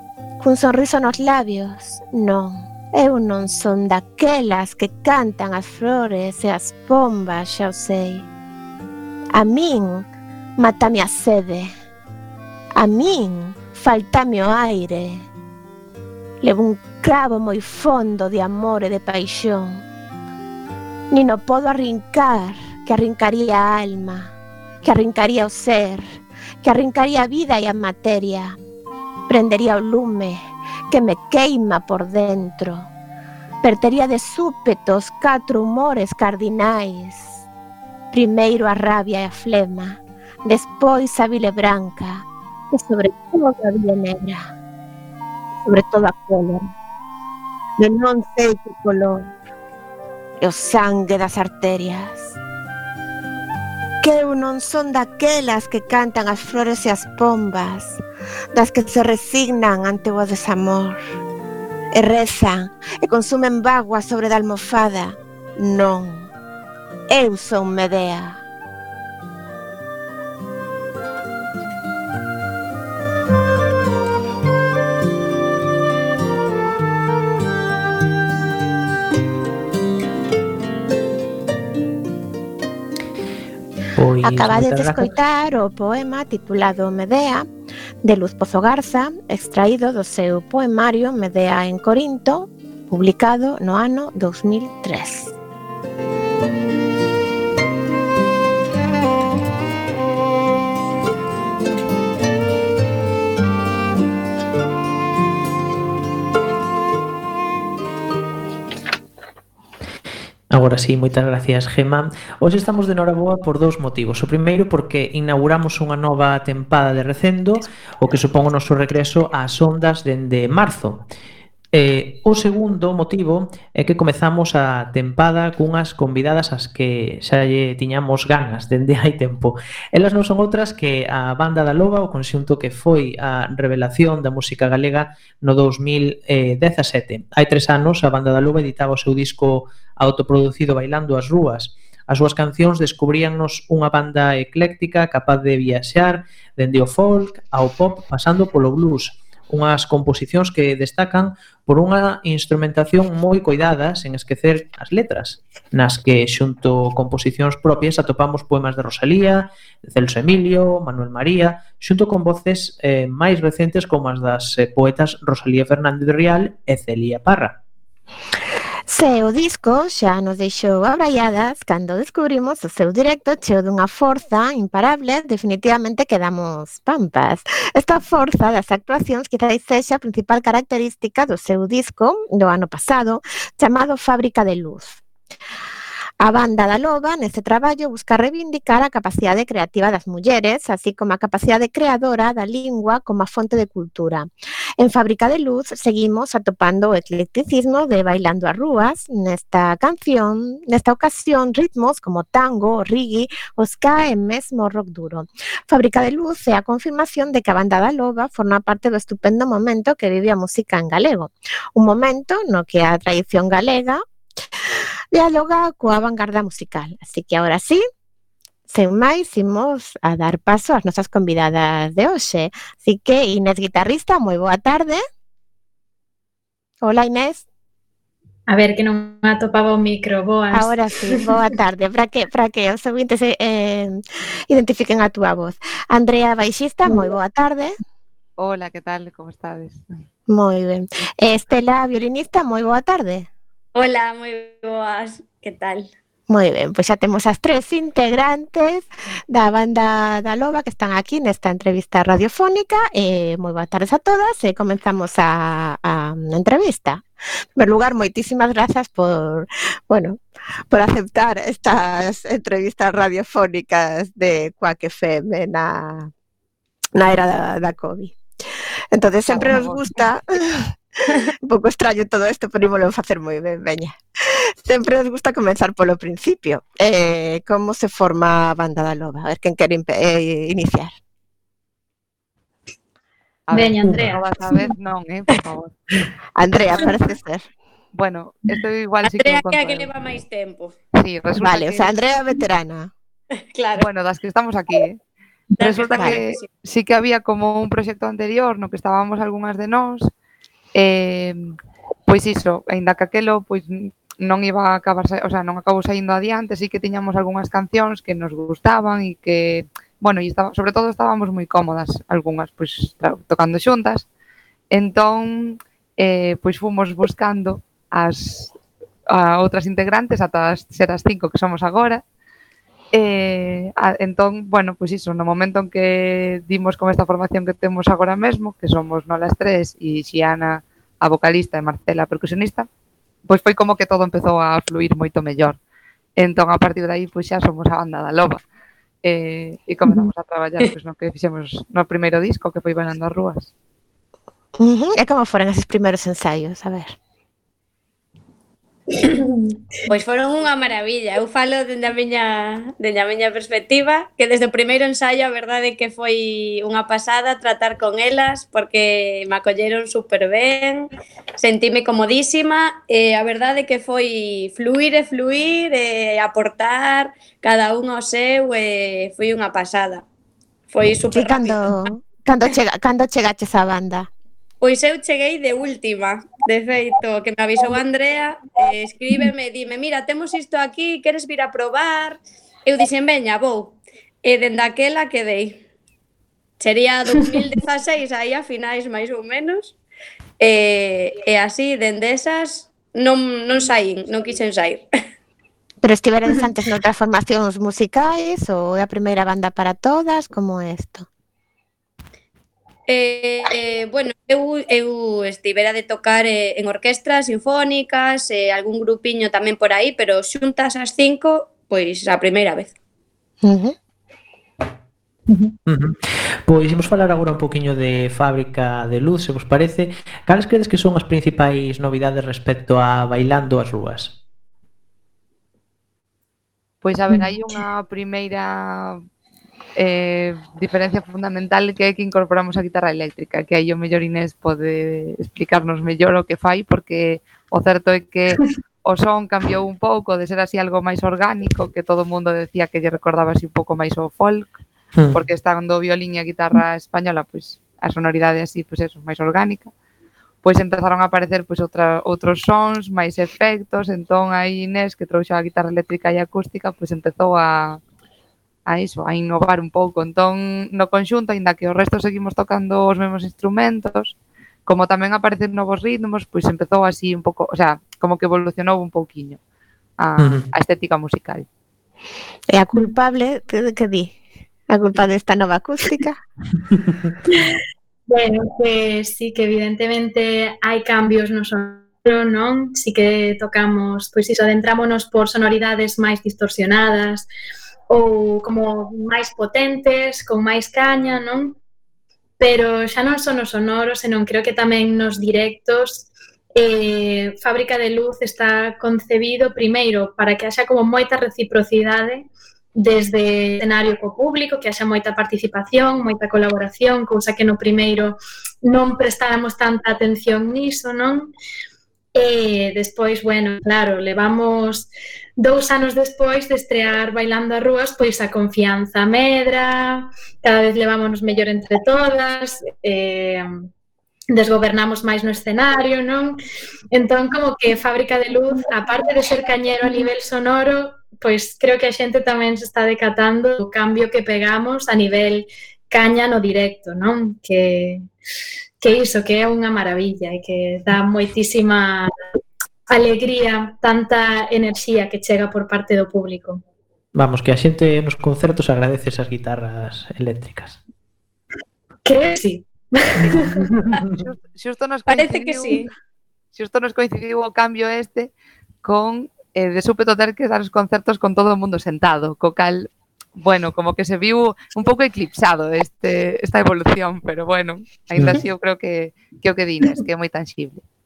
cun sorriso nos labios, non. Eu non son daquelas que cantan as flores e as pombas, xa o sei. A min matame a sede. A min faltame o aire. Levo un clavo moi fondo de amor e de paixón nin o podo arrincar, que arrincaría a alma, que arrincaría o ser, que arrincaría a vida e a materia, prendería o lume que me queima por dentro, pertería de súpeto os catro humores cardinais, primeiro a rabia e a flema, despois a vile branca, e sobre todo a vile negra, sobre todo a cólera, de non sei que color, e o sangue das arterias. Que eu non son daquelas que cantan as flores e as pombas, das que se resignan ante o desamor, e rezan e consumen bagua sobre da almofada. Non, eu son Medea. Pois, Acabades de escoitar o poema titulado Medea de Luz Pozo Garza, extraído do seu poemario Medea en Corinto, publicado no ano 2003. Agora sí, moitas gracias, Gema. Hoxe estamos de Noraboa por dous motivos. O primeiro porque inauguramos unha nova tempada de recendo, o que supón o noso regreso ás ondas dende marzo. Eh, o segundo motivo é que comezamos a tempada cunhas convidadas as que xa lle tiñamos ganas dende hai tempo. Elas non son outras que a Banda da Loba, o conxunto que foi a revelación da música galega no 2017. Eh, hai tres anos a Banda da Loba editaba o seu disco autoproducido Bailando as Rúas, As súas cancións descubríannos unha banda ecléctica capaz de viaxar dende o folk ao pop pasando polo blues, unhas composicións que destacan por unha instrumentación moi coidada sen esquecer as letras, nas que xunto composicións propias atopamos poemas de Rosalía, de Celso Emilio, Manuel María, xunto con voces eh, máis recentes como as das eh, poetas Rosalía Fernández de Rial e Celia Parra. Se o disco xa nos deixou abraiadas cando descubrimos o seu directo cheo dunha forza imparable, definitivamente quedamos pampas. Esta forza das actuacións quizáis sexa a principal característica do seu disco do ano pasado, chamado Fábrica de Luz. A banda da Loba, neste traballo, busca reivindicar a capacidade creativa das mulleres, así como a capacidade creadora da lingua como a fonte de cultura. En Fábrica de Luz seguimos atopando o eclecticismo de Bailando as Rúas, nesta canción, nesta ocasión ritmos como tango, o reggae, o ska e mesmo rock duro. Fábrica de Luz é a confirmación de que a banda da Loba forma parte do estupendo momento que vive a música en galego. Un momento no que a tradición galega dialoga coa vanguarda musical. Así que ahora sí, sen máis, imos a dar paso ás nosas convidadas de hoxe. Así que, Inés Guitarrista, moi boa tarde. Hola, Inés. A ver, que non me atopaba o micro, boas. Ahora sí, boa tarde, para que, para que os ouvintes eh, identifiquen a túa voz. Andrea Baixista, moi boa tarde. Hola, que tal, como estades? Moi ben. Estela Violinista, moi boa tarde. Hola, moi boas, que tal? Moi ben, pois xa temos as tres integrantes da banda da Loba que están aquí nesta entrevista radiofónica eh, e moi boas tardes a todas e comenzamos a, a entrevista. En primer lugar, moitísimas grazas por, bueno, por aceptar estas entrevistas radiofónicas de Quack FM na, na era da, da COVID. Entonces sempre nos gusta un pouco extraño todo isto, pero ímolo facer moi ben, veña. Sempre nos gusta comenzar polo principio. Eh, como se forma a banda da loba? A ver, quen quere eh, iniciar? A Veña, Andrea. Cada vez non, eh, por favor. Andrea, parece ser. Bueno, esto igual sí Andrea, si que Andrea que, leva máis tempo. Sí, resulta vale, que... o sea, Andrea veterana. claro. Bueno, das que estamos aquí, eh. Resulta que sí. sí que había como un proxecto anterior no que estábamos algunhas de nós, Eh, pois iso, aínda que aquelo pois non iba a acabar, o sea, non acabou saindo adiante, sí que tiñamos algunhas cancións que nos gustaban e que, bueno, e estaba, sobre todo estábamos moi cómodas algunhas, pois tocando xuntas. Entón, eh, pois fomos buscando as a outras integrantes ata as, ser as cinco que somos agora Eh, a, entón, bueno, pois iso, no momento en que dimos con esta formación que temos agora mesmo, que somos nolas tres e Xiana a vocalista e Marcela a percusionista, pois foi como que todo empezou a fluir moito mellor. Entón, a partir de aí, pois xa somos a banda da loba. Eh, e, e comenzamos a traballar pois, no que fixemos no primeiro disco, que foi Bailando as Rúas. Uh. E como foron esos primeiros ensaios? A ver. Pois foron unha maravilla. Eu falo dende a miña, dende a miña perspectiva, que desde o primeiro ensaio a verdade que foi unha pasada tratar con elas, porque me acolleron super ben, sentime comodísima, e a verdade que foi fluir e fluir, e aportar cada un ao seu, e foi unha pasada. Foi super cando, rápido. cando, chega, cando chegaches á banda? Pois eu cheguei de última, de feito, que me avisou Andrea, eh, escríbeme dime, mira, temos isto aquí, queres vir a probar? Eu dixen, veña, vou. E dende aquela quedei. Sería 2016, aí a finais máis ou menos. E, e así, dende esas, non, non saín, non quixen sair. Pero estiveres antes noutras formacións musicais ou é a primeira banda para todas? Como é isto? Eh, eh, bueno, eu, eu estivera de tocar eh, en orquestras sinfónicas, eh, algún grupiño tamén por aí, pero xuntas as cinco, pois a primeira vez. Uh -huh. Uh -huh. Pois imos falar agora un poquinho de Fábrica de Luz, se vos parece. Cales credes que son as principais novidades respecto a Bailando as Rúas? Pois a ver, mm. hai unha primeira eh, diferencia fundamental que é que incorporamos a guitarra eléctrica, que aí o mellor Inés pode explicarnos mellor o que fai, porque o certo é que o son cambiou un pouco de ser así algo máis orgánico, que todo o mundo decía que lle recordaba así un pouco máis o folk, hmm. porque estando violín e a guitarra española, pois a sonoridade así, pois eso, máis orgánica. Pois empezaron a aparecer pois outra, outros sons, máis efectos, entón aí Inés que trouxo a guitarra eléctrica e acústica, pois empezou a a iso, a innovar un pouco. Entón, no conxunto, aínda que o resto seguimos tocando os mesmos instrumentos, como tamén aparecen novos ritmos, pois empezou así un pouco, o sea, como que evolucionou un pouquiño a, a estética musical. E a culpable, que, que di? A culpa desta nova acústica? bueno, que sí que evidentemente hai cambios no sonoro, non? Si sí que tocamos, pois iso, adentrámonos por sonoridades máis distorsionadas, ou como máis potentes, con máis caña, non? Pero xa non son os sonoros, senón creo que tamén nos directos eh, Fábrica de Luz está concebido primeiro para que haxa como moita reciprocidade desde o escenario co público, que haxa moita participación, moita colaboración, cousa que no primeiro non prestáramos tanta atención niso, non? E despois, bueno, claro, levamos dous anos despois de estrear Bailando a Rúas, pois a confianza medra, cada vez levámonos mellor entre todas, eh, desgobernamos máis no escenario, non? Entón, como que Fábrica de Luz, aparte de ser cañero a nivel sonoro, pois creo que a xente tamén se está decatando o cambio que pegamos a nivel caña no directo, non? Que que iso que é unha maravilla e que dá moitísima alegría, tanta enerxía que chega por parte do público. Vamos, que a xente nos concertos agradece esas guitarras eléctricas. Que sí. xusto, xusto nos Parece que sí. Xusto nos coincidiu o cambio este con eh, de súpeto ter que dar os concertos con todo o mundo sentado, co cal bueno, como que se viu un pouco eclipsado este, esta evolución, pero bueno, ainda así eu creo que, que o que dines, que é moi tangible.